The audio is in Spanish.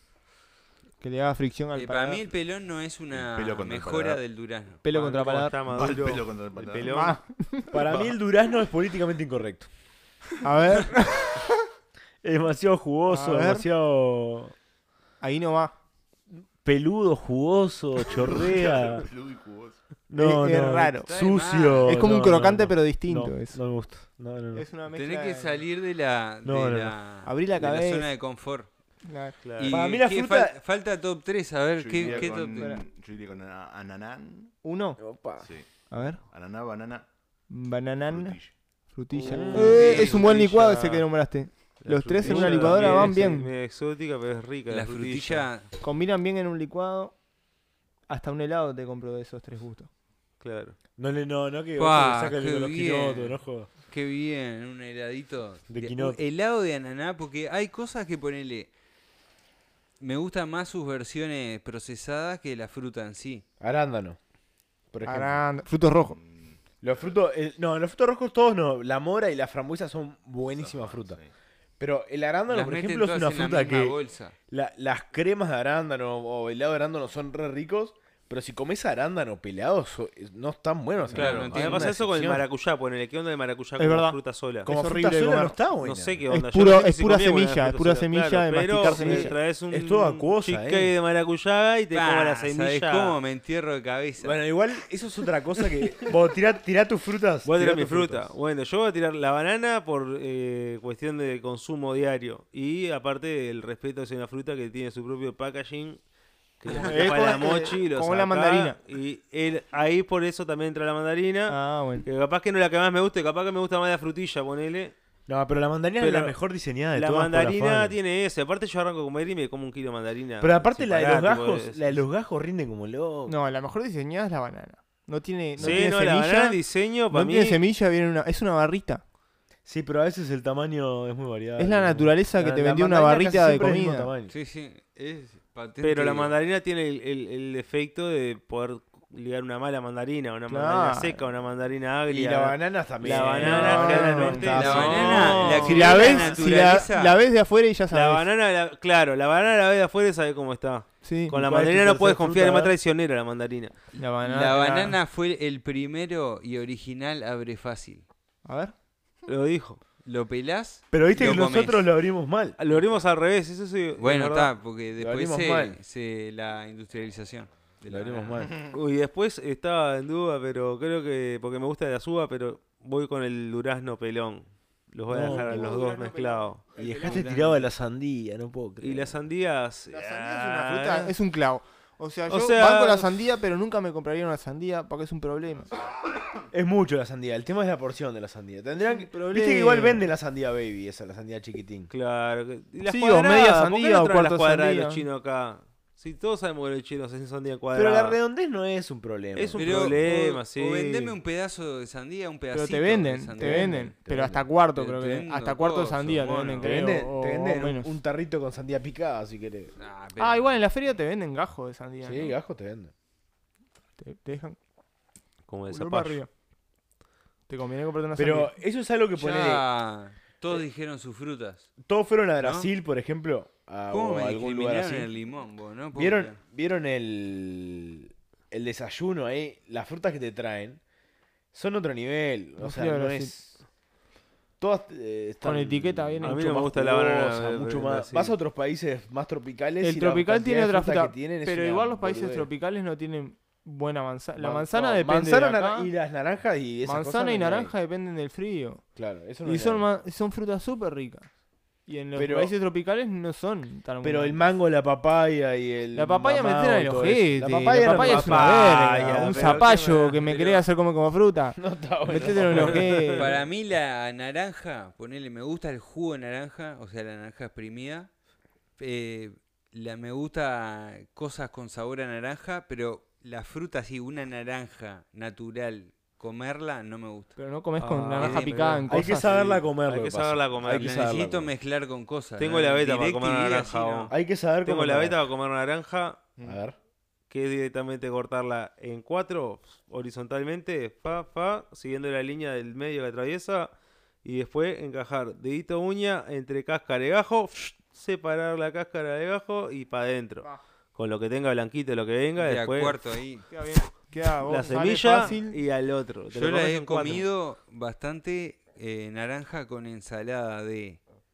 Que le haga fricción al Eh, para paladar. mí el pelón no es una El pelo contra el mejora paladar. del durazno. Pelo Cuando contra paladar. está Va el maduro, pelo contra el el paladar. pelón. Ah, Para mí el durazno es políticamente incorrecto. a ver, Es demasiado jugoso, A ver. demasiado ahí no va. peludo, jugoso, chorrea. Peludo y jugoso. No, Es- es no, raro. Sucio. Es como un No, crocante no, no. pero distinto. No, es. no me gusta. No, no, no. Es una mezcla Tenés que de- salir de la, No, de no, no. la, Abrí la de cabeza. zona de confort. Claro. Claro. Y Para mí la ¿qué fruta- fal- falta top 3, a ver, Yo ¿qué, iría qué top con, 3? yo iría con ana- ananán. Uno. Sí. A ver. Ananá, banana, Bananán. frutilla. Frutilla. Uh, Eh, sí, es un buen frutilla. licuado ese que nombraste. La Los tres en frutilla una licuadora también van es bien. medio exótica, pero es rica. La, La frutilla, Combinan bien en un licuado. Hasta un helado te compro de esos tres gustos. Claro. No, le- no, no, que Pa, vos sacale qué con los bien. quinotos, no jodas. qué bien, un heladito. De un quinoa. helado de ananá, porque hay cosas que ponele. Me gustan más sus versiones procesadas que la fruta en sí. Arándano. Por ejemplo. Aranda- Frutos rojos. Los frutos. el- no, los frutos rojos todos no. La mora y la frambuesa son buenísimas frutas. Sí. Pero el arándano, Las por meten ejemplo, es todas una en la fruta misma que. bolsa. la- las cremas de arándano o helado de arándano son re ricos. Pero si comes arándano pelado, so- eh, no están buenos. Claro, arándano. no A mí tiene me Es pasa una eso con el decepción. maracuyá, ponele. ¿Qué onda el Es maracuyá como verdad. fruta sola? Como Es fruta horrible de sola no comer. está buena. No sé qué Es onda. puro- Yo no sé es si pura comía buenas semilla, es frutas pura solas, semilla claro, de pero masticar si semilla. traes un Es toda acuosa, cheesecake eh. de maracuyá y te como la Ah, ¿sabés semilla. cómo me entierro de cabeza? Bueno, igual eso es otra cosa que. Vos tirá, tirá tus frutas. Voy a tirar tirá mi tus fruta. frutas. Bueno, yo voy a tirar la banana por eh, cuestión de consumo diario. Y aparte el respeto hacia una fruta que tiene su propio packaging. Que la Es para la como- mochi, lo como la sacás, mandarina. Y el- ahí por eso también entra la mandarina. Ah, bueno. Que capaz que no es la que más me guste, capaz que me gusta más la frutilla, ponele. No, pero la mandarina es Pero la mejor diseñada de La todas. por mandarina afán. tiene ese. Aparte yo arranco a comer y me como un kilo de mandarina. Pero aparte sin pues. la de los parar, tipo, gajos, es- la de los gajos rinde como loco. No, la mejor diseñada es la banana. No tiene, no sí, tiene no, semilla. la banana diseño para no mí. tiene semilla, viene una, es una barrita. Sí, pero a veces el tamaño es muy variado. Es la naturaleza que La- te la vendió una mandarina casi barrita de siempre es del mismo comida. tamaño. Sí, sí, es patente. Pero la mandarina tiene el, el, el efecto de poder ligar una mala mandarina, una mandarina Claro. seca, una mandarina agria. banana La banana No, generalmente. no. La banana, la si que la ve ves, si la, naturaleza. la ves de afuera y ya sabes. La banana, la- claro, la banana la ve de afuera y sabe cómo está. Sí. Con ¿Y cuál la es tu mandarina no tercera puedes confiar, es más fruta? traicionera la mandarina. La banana. La banana fue el primero y original abre fácil. A ver. Lo dijo. Lo pelás. Pero viste lo que comés. nosotros lo abrimos mal. Lo abrimos al revés, eso sí. es Bueno, verdad. está, porque después abrimos se, mal. se- la industrialización. de Lo la abrimos banana. mal. Y después estaba en duda, pero creo que. Porque me gusta la suba, pero voy con el durazno pelón. Los voy a No, dejar a tipo los dos mezclados. Y dejaste tirado la sandía, no puedo creer. Y las sandías. ah, La sandía es una fruta, es un clavo. O sea, O yo sea- banco la sandía, pero nunca me compraría una sandía porque es un problema. Es mucho la sandía, el tema es la porción de la sandía. Tendrían que... problema. Viste que igual venden la sandía baby, esa, la sandía chiquitín. Claro. que- Y las Sí, o cuadradas, media ¿por qué sandía o no traen las cuarto cuadradas de sandía? los chinos acá? Si todos sabemos que los chinos hacen sandía Pero la cuadrada. redondez no es un problema. Es un Pero, problema, o, sí. o vendeme un pedazo de sandía, un pedacito. Pero te de venden, sandía. te venden. Pero hasta Te cuarto, creo que. venden Hasta los cuarto de cosos, sandía te mono. venden, Te creo. venden, o- te venden o un- menos. un tarrito con sandía picada, si querés. Ah, pero- Ah, igual en la feria te venden gajos de sandía. Sí, ¿no? gajo te venden. Te, te dejan Como de culo zapallo. para arriba. Te conviene comprarte una Pero sandía. eso es algo que pone... Ya todos dijeron sus frutas. Todos fueron a ¿No? Brasil, por ejemplo, a, ¿Cómo Ah, o me a algún lugar discriminaron así. el limón, vos? No puedo ¿Vieron, creer. ¿Vieron el, el desayuno ahí? Las frutas que te traen son otro nivel. No O sea, fui a no Brasil. es. Todas eh, están Con etiqueta viene. A mí mucho no me más gusta la banana jugosas, de- mucho de más. Brasil. Vas a otros países más tropicales. El y la tropical cantidad tiene de otra frutas fruta. que tienen es pero una igual los países boludez. tropicales no tienen buena manzana. La Man- manzana no, depende manzana, de nara- acá. y las naranjas y esas cosas manzana y no hay. naranja dependen del frío. Claro, eso no Y hay son, ahí. ma- son frutas súper ricas. Y en los Pero- países tropicales no son tan Pero el abundantes. mango, la papaya y el. La papaya me mamao entera en y el todo ojete. eso. La papaya, no- es una papaya, verga. Un pero qué zapallo que me pero- querés hacer comer como fruta. No está bueno. Métetelo en el ojete. Para mí la naranja, ponele, me gusta el jugo de naranja, o sea, la naranja exprimida. Eh, la, me gusta cosas con sabor a naranja, pero la fruta así, una naranja natural, comerla no me gusta. Pero no comes con Ah, naranja sí, picada pero- en Hay cosas. que saberla comer. Hay lo que pasa. saberla comer. Hay que La saberla necesito comer. mezclar con cosas. Tengo la beta para comer DirecTV así, naranja, vos. ¿no? Hay que saber Tengo cómo la comer. beta para comer naranja, A ver. que es directamente cortarla en cuatro, horizontalmente, fa, fa, siguiendo la línea del medio que atraviesa, y después encajar dedito uña entre cáscara de gajo, separar la cáscara de gajo y para adentro. Ah. Con lo que tenga blanquito, lo que venga, De a después cuarto ahí. Queda bien. Queda vos, la sale semilla fácil. y al otro. Te lo Yo la comes he en cuatro. comido bastante eh, naranja con ensalada de